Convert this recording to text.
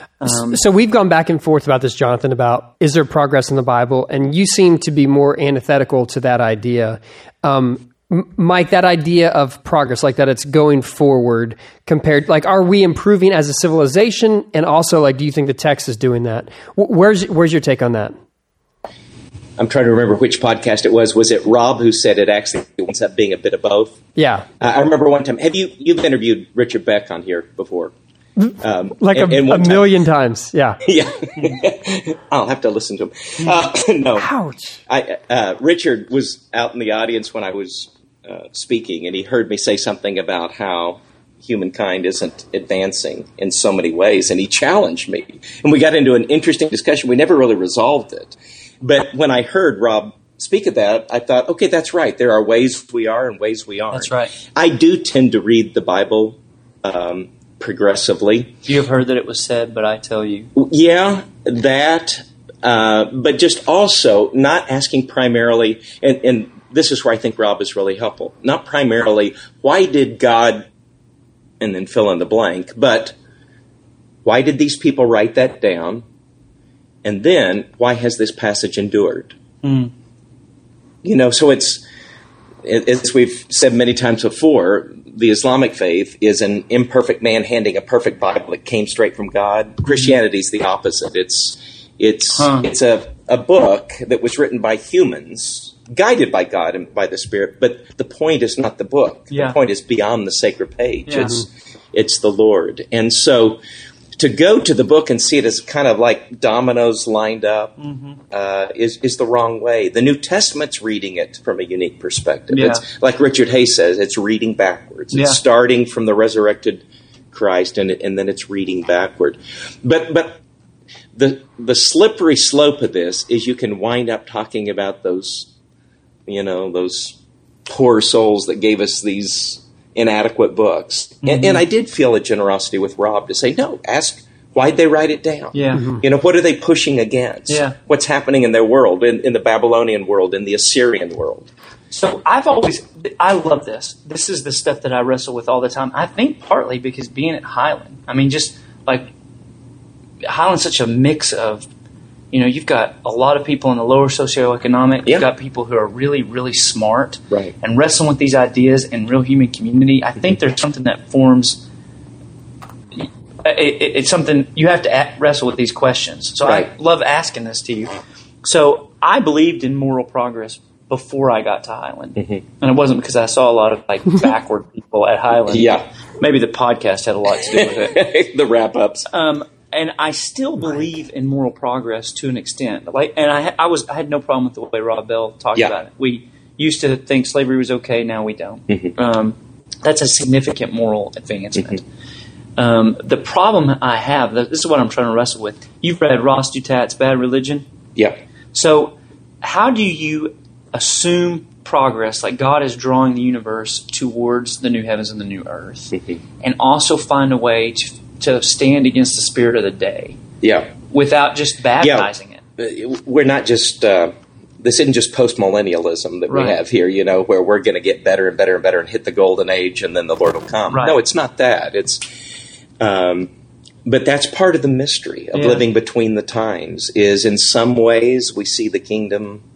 Um, so we've gone back and forth about this, Jonathan, about is there progress in the Bible, and you seem to be more antithetical to that idea. Um, Mike, that idea of progress, like that it's going forward compared, like, are we improving as a civilization? And also, like, do you think the text is doing that? Where's where's your take on that? I'm trying to remember which podcast it was. Was it Rob who said it actually ends up being a bit of both? Yeah, I I remember one time. Have you you've interviewed Richard Beck on here before? Um, like a, and a one time- million times. Yeah. Yeah, I'll have to listen to him. Uh, no, Ouch. I, uh, Richard was out in the audience when I was uh, speaking, and he heard me say something about how humankind isn't advancing in so many ways, and he challenged me. And we got into an interesting discussion. We never really resolved it. But when I heard Rob speak of that, I thought, okay, that's right. There are ways we are and ways we aren't. That's right. I do tend to read the Bible um, progressively. You have heard that it was said, but I tell you, Yeah, that, uh, but just also not asking primarily, and, and this is where I think Rob is really helpful. Not primarily, why did God, and then fill in the blank, but why did these people write that down? And then, why has this passage endured? Hmm. You know, so it's, it- as we've said many times before, the Islamic faith is an imperfect man handing a perfect Bible that came straight from God. Hmm. Christianity is the opposite. It's it's Huh. it's a, a book that was written by humans, guided by God and by the Spirit. But the point is not the book. Yeah. The point is beyond the sacred page. Yeah. It's it's the Lord. And so to go to the book and see it as kind of like dominoes lined up uh, is is the wrong way. The New Testament's reading it from a unique perspective. Yeah. It's like Richard Hays says, it's reading backwards. It's starting from the resurrected Christ, and and then it's reading backward. But but the the slippery slope of this is you can wind up talking about those, you know, those poor souls that gave us these inadequate books. And, and I did feel a generosity with Rob to say, no, ask why'd they write it down? Yeah. Mhm. You know, what are they pushing against? Yeah. What's happening in their world, in, in the Babylonian world, in the Assyrian world? So I've always, I love this. This is the stuff that I wrestle with all the time. I think partly because being at Highland, I mean, just like Highland's such a mix of, you know, you've got a lot of people in the lower socioeconomic. Yeah. You've got people who are really, really smart Right. and wrestling with these ideas in real human community. I think there's something that forms. It, it, it's something you have to a- wrestle with these questions. So I love asking this to you. So I believed in moral progress before I got to Highland, and it wasn't because I saw a lot of like backward people at Highland. Yeah. maybe the podcast had a lot to do with it. the wrap ups. Um, and I still believe in moral progress to an extent. Like, and I, I was, I had no problem with the way Rob Bell talked Yeah. about it. We used to think slavery was okay. Now we don't. Mm-hmm. Um, that's a significant moral advancement. Um, the problem I have, this is what I'm trying to wrestle with. You've read Ross Douthat's Bad Religion. Yeah. So, how do you assume progress, like God is drawing the universe towards the new heavens and the new earth, and also find a way to, to stand against the spirit of the day Yeah. without just baptizing it? Uh, We're not just. Uh, this isn't just post millennialism that Right. we have here, you know, where we're going to get better and better and better and hit the golden age and then the Lord will come. Right. No, it's not that. It's, um, but that's part of the mystery of Yeah. living between the times. Is in some ways we see the kingdom